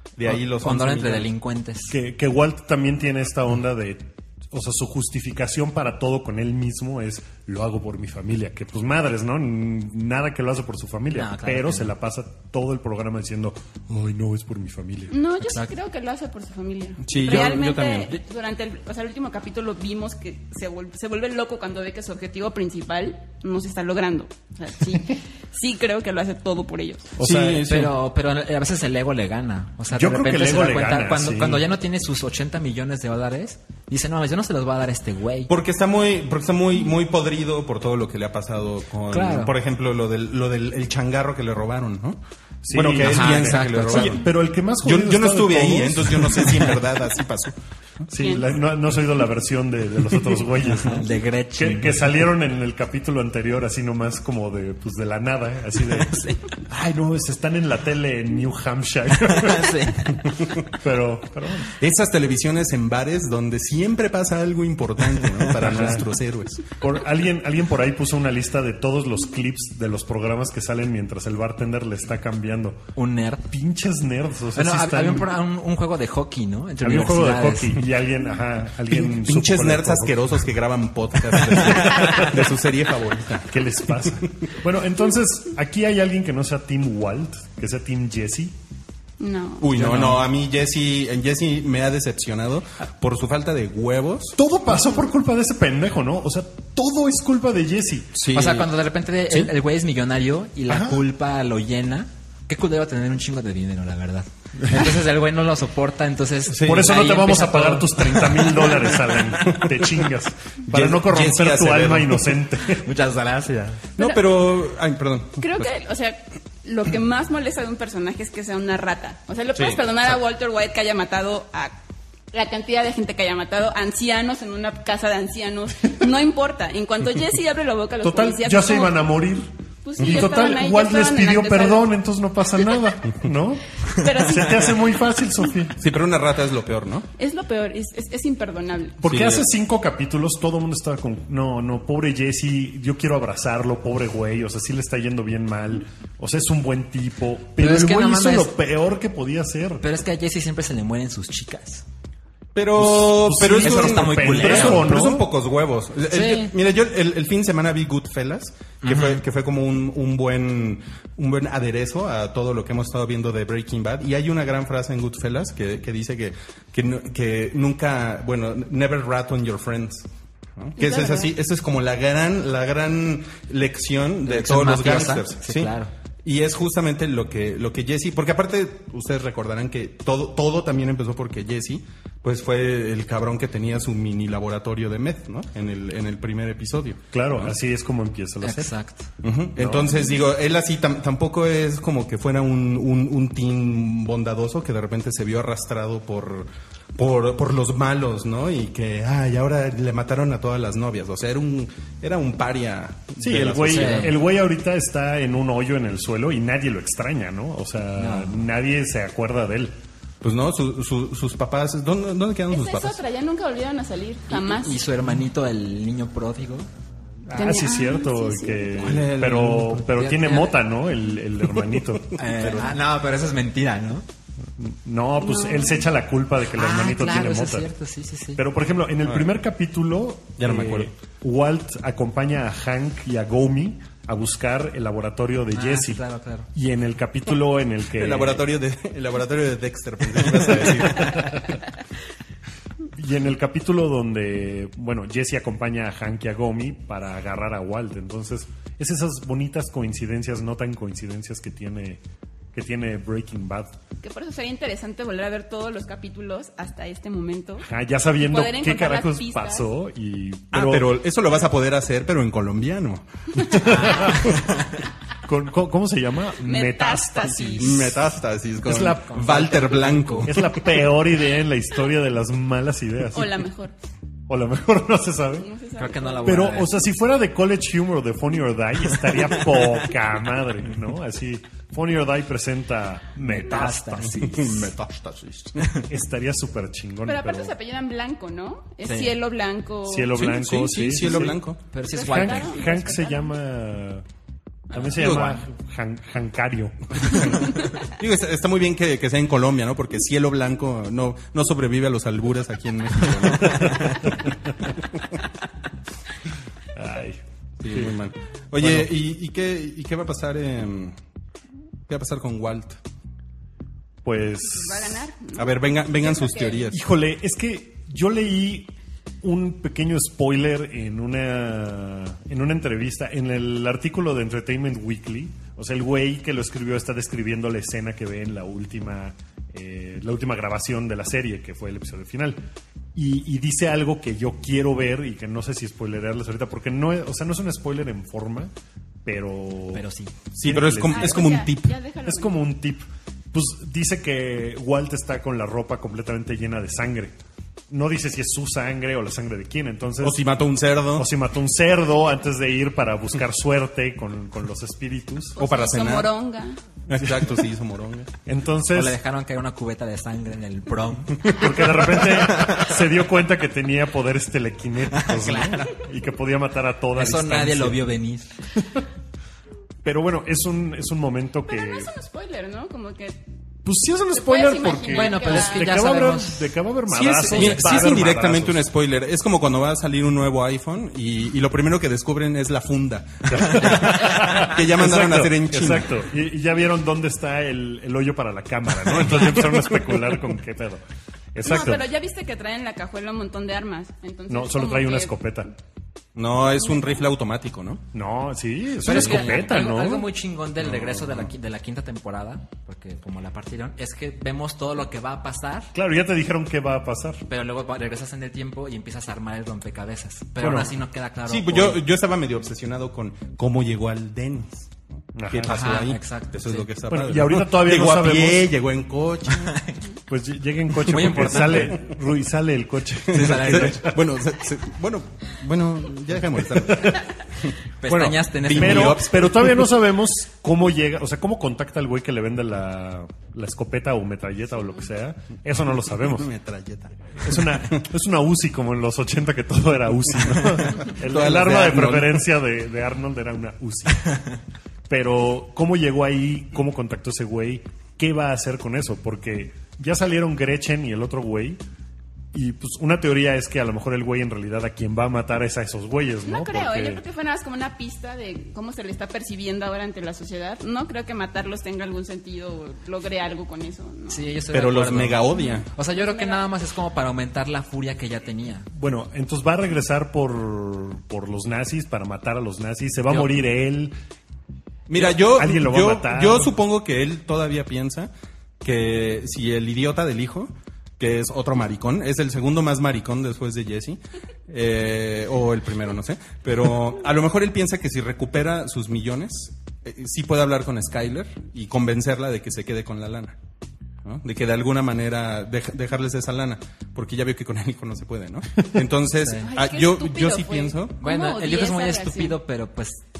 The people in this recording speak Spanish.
De ahí los Condor 11 entre millones. delincuentes. Que, que Walt también tiene esta onda de. O sea, su justificación para todo con él mismo es lo hago por mi familia. Que pues madres, ¿no? N- Nada que lo hace por su familia. No, claro pero que se no. la pasa todo el programa diciendo, ay, no, es por mi familia. No, yo sí Exacto. creo que lo hace por su familia. Sí, yo- yo Realmente, también. durante el, o sea, el último capítulo vimos que se, vuel- se vuelve loco cuando ve que su objetivo principal no se está logrando. O sea, sí, sí creo que lo hace todo por ellos. O Sí, sea, sí. Pero, pero a veces el ego le gana. O sea, Yo de creo que repente el ego se da le cuenta. gana, cuando, sí. cuando ya no tiene sus 80 millones de dólares, dice, no mames, yo no se los voy a dar a este güey. Porque está muy, porque está muy, muy podrido por todo lo que le ha pasado con, Claro. por ejemplo, lo del, lo del el changarro que le robaron, ¿no? Sí, bueno, que él ajá, piensa que exacto, le exacto. robaron. oye, pero el que más yo, jodido yo no está de estuve ahí, ¿eh? todos- entonces yo no sé si en verdad así pasó. Sí, la- no, no has oído la versión de, de los otros güeyes. ¿no? De Gretchen. Que, que salieron en el capítulo anterior así nomás como de pues de la nada, ¿eh? así de ay no, se están en la tele en New Hampshire. Sí. pero, pero bueno. Esas televisiones en bares donde siempre pasa algo importante, ¿no? Para nuestros héroes. Por- alguien, alguien por ahí puso una lista de todos los clips de los programas que salen mientras el bartender le está cambiando. Un nerd. Pinches nerds, o sea, Bueno, sí hab- están- había un, pro- un- un juego de hockey, ¿no? Entre había un juego de universidades. hockey y Y alguien, ajá, alguien. supo Pinches con el nerds cojo. asquerosos que graban podcast de su, de su serie favorita. ¿Qué les pasa? bueno, entonces, aquí hay alguien que no sea Team Walt, que sea Team Jesse. No. Uy, no, no, a mí Jesse, Jesse me ha decepcionado por su falta de huevos. Todo pasó por culpa de ese pendejo, ¿no? O sea, todo es culpa de Jesse. Sí. O sea, cuando de repente el- el güey es millonario y la Ajá. culpa lo llena, qué culpa tener un chingo de dinero, la verdad. Entonces el güey no lo soporta, entonces... Sí. Por eso no ahí te vamos empieza a pagar todo. tus 30 mil dólares, Alan. Te chingas. Para Yes- no corromper Jesse tu Acevedo. alma inocente. Muchas gracias. No, pero... Ay, perdón. Creo que, o sea, lo que más molesta de un personaje es que sea una rata. O sea, lo Sí, puedes perdonar a Walter White que haya matado a la cantidad de gente que haya matado, ancianos en una casa de ancianos, no importa. En cuanto Jesse abre la boca, los Total, policías ya es se como- iban a morir. Pues sí, y ya total, estaban ahí, ya Walt les estaban en pidió la antesala. perdón, entonces no pasa nada, ¿no? Pero sí, Se te hace muy fácil, Sofía. Sí, pero una rata es lo peor, ¿no? es lo peor, es, es- es imperdonable. Porque Sí. hace cinco capítulos todo el mundo estaba con, no, no, pobre Jesse, yo quiero abrazarlo, pobre güey, o sea, sí le está yendo bien mal, o sea, es un buen tipo, pero, Pero es el que güey no hizo mames. lo peor que podía hacer. Pero es que a Jesse siempre se le mueren sus chicas. Pero, Pues, pero sí, es eso un- está muy pero culero, son- pero ¿no? son pocos huevos. El- el- Sí. mira, yo el, el fin de semana vi Goodfellas, que fue que fue como un, un buen un buen aderezo a todo lo que hemos estado viendo de Breaking Bad. Y hay una gran frase en Goodfellas que, que dice que que, nu- que nunca, bueno, never rat on your friends. ¿no? Que Es esa es la así, esa es como la gran la gran lección de Lección todos los mafiosa. gangsters. Sí, claro. Y es justamente lo que, lo que Jesse, porque aparte ustedes recordarán que todo, todo también empezó porque Jesse, pues fue el cabrón que tenía su mini laboratorio de meth, ¿no? En el, en el primer episodio. Claro, así es como empieza la serie. Exacto. Ujú. Entonces digo, él así tam- tampoco es como que fuera un, un, un teen bondadoso que de repente se vio arrastrado por, por, por los malos, ¿no? Y que, ay, ahora le mataron a todas las novias. O sea, era un, era un paria. Sí, de el la güey, sociedad. el güey ahorita está en un hoyo en el suelo y nadie lo extraña, ¿no? O sea, nadie se acuerda de él. Pues no, su- su- sus papás, ¿dónde, dónde quedaron sus Esa es papás? otra, ya nunca volvieron a salir, jamás. Y su hermanito, el niño pródigo. Eh, Ah, Tenía- sí, es ah, cierto, sí, sí. que ¿Cuál era el pero hermanito? pero Ya- tiene ya- mota, ¿no? El, el hermanito. Eh, ah, no, pero eso es mentira, ¿no? No, pues él se echa la culpa de que el hermanito Ah, claro, tiene eso mota. es cierto, sí, sí, Este. sí. Pero por ejemplo, en el primer capítulo, Ah. eh, Ya no me acuerdo. Walt acompaña a Hank y a Gomi a buscar el laboratorio de Ah, Jesse. claro, claro. Y en el capítulo en el que El laboratorio de, el laboratorio de Dexter. pensé que ibas a Ah, decir. y en el capítulo donde bueno Jesse acompaña a Hank y a Gomi para agarrar a Walt. Entonces es esas bonitas coincidencias, no tan coincidencias que tiene que tiene Breaking Bad. Que por eso sería interesante volver a ver todos los capítulos hasta este momento. Ajá, Ah, ya sabiendo Poder qué encontrar las carajos pistas. pasó y Ah, pero eso lo vas a poder hacer, pero en colombiano. con- ¿cómo, cómo se llama? Metástasis. Metástasis con Es la- Walter Blanco. Es la peor idea en la historia de las malas ideas. O la mejor. O a lo mejor no se sabe. No se sabe. Creo que no la voy Pero, a ver. o sea, si fuera de College Humor o de Funny or Die, estaría poca madre, ¿no? Así, Funny or Die presenta Metástasis. Metástasis. Estaría súper chingón. Pero aparte se pero apellidan Blanco, ¿no? Es Sí. Cielo Blanco. Cielo Sí, Blanco, sí, sí. sí, sí, cielo sí. blanco. Pero sí es Hank, Walter. Hank se llama... También se Digo, llama Han- Hancario. Digo, está, está muy bien que, que sea en Colombia, ¿no? Porque cielo blanco no, no sobrevive a los albures aquí en México. ¿no? Ay. Sí, muy mal. Oye, ¿y, y qué, ¿y qué va a pasar em, ¿Qué va a pasar con Walt? Pues... Va a ganar. A ver, venga- vengan sus que- teorías. Híjole, es que yo leí un pequeño spoiler en una en una entrevista en el artículo de Entertainment Weekly. O sea, el güey que lo escribió está describiendo la escena que ve en la última eh, la última grabación de la serie, que fue el episodio final. Y, y dice algo que yo quiero ver y que no sé si spoilerarles ahorita, porque no, es- o sea, no es un spoiler en forma, pero Pero sí. Sí, pero es como, Ah, es como un ya, tip. ya déjalo es venir. como un tip. Pues dice que Walt está con la ropa completamente llena de sangre. No dice si es su sangre o la sangre de quién, entonces... O si mató un cerdo. o si mató un cerdo antes de ir para buscar suerte con, con los espíritus. o para Hizo cenar. moronga. Exacto, sí, hizo moronga. O le Entonces, dejaron caer una cubeta de sangre en el prom. porque de repente se dio cuenta que tenía poderes telequinéticos ¿no? y que podía matar a toda Eso distancia. nadie lo vio venir. Pero bueno, es un, es un momento que... Pero no es un spoiler, ¿no? Como que. Pues sí es un Te spoiler puedes porque. imaginar Bueno, pero es que de ya que va a haber- sabemos. de que va a haber Sí es, madrazos, mira, va sí a es haber indirectamente madrazos. un spoiler. Es como cuando va a salir un nuevo iPhone y, y lo primero que descubren es la funda. que ya mandaron a hacer en China. Exacto. Y, y ya vieron dónde está el, el hoyo para la cámara, ¿no? Entonces ya empezaron a especular con qué pedo. Exacto. No, pero ya viste que traen en la cajuela un montón de armas. Entonces, No, solo como trae una que- escopeta. No, es un rifle automático, ¿no? No, sí, es una Pero es que escopeta, algo, ¿no? algo muy chingón del regreso de la, qui- de la quinta temporada, porque como la partieron, es que vemos todo lo que va a pasar, Claro, ya te dijeron qué va a pasar. pero luego va- regresas en el tiempo y empiezas a armar el rompecabezas. Pero Bueno. aún así no queda claro. Sí, pues yo, hoy. yo estaba medio obsesionado con cómo llegó al Dennis. ¿Qué Ajá. pasó Ajá, ahí? exacto, Eso sí. es lo que está Bueno, padre, y ahorita ¿no? todavía no llegó a pie, sabemos. llegó en coche. Pues ll- llega en coche Muy porque importante. sale, Rui, sale el coche. Sí, sale el coche. bueno, se- se- bueno, bueno, ya deja de molestar. Pestañas tenés Bueno, Pero, Miops. pero todavía no sabemos cómo llega, o sea, cómo contacta al güey que le vende la, la escopeta o metralleta o lo que sea. Eso no lo sabemos. Metralleta. Es una, es una UCI como en los 80 que todo era UCI, ¿no? El, Todas el las de arma de, Arnold. preferencia de, de Arnold era una UCI. Pero, ¿cómo llegó ahí? ¿Cómo contactó ese güey? ¿Qué va a hacer con eso? Porque ya salieron Gretchen y el otro güey. Y pues una teoría es que a lo mejor el güey en realidad a quien va a matar es a esos güeyes, ¿no? No, creo, ¿eh? Porque- yo creo que fue nada más como una pista de cómo se le está percibiendo ahora ante la sociedad. No creo que matarlos tenga algún sentido o logre algo con eso. ¿no? Sí, yo estoy de Pero los acuerdo. mega odia. O sea, yo creo que nada más es como para aumentar la furia que ya tenía. Bueno, entonces va a regresar por, por los nazis, para matar a los nazis. Se va a Yo- morir él. Mira, yo, Alguien lo va a yo- matar. yo supongo que él todavía piensa que si el idiota del hijo, que es otro maricón, es el segundo más maricón después de Jesse, eh, o el primero, no sé, pero a lo mejor él piensa que si recupera sus millones, eh, sí puede hablar con Skyler y convencerla de que se quede con la lana. ¿no? De que de alguna manera dej- dejarles esa lana, porque ya veo que con el hijo no se puede, ¿no? Entonces, Ay, ah, qué yo, yo estúpido sí fue. pienso Bueno, ¿Cómo el hijo es odié muy esa estúpido, pero pues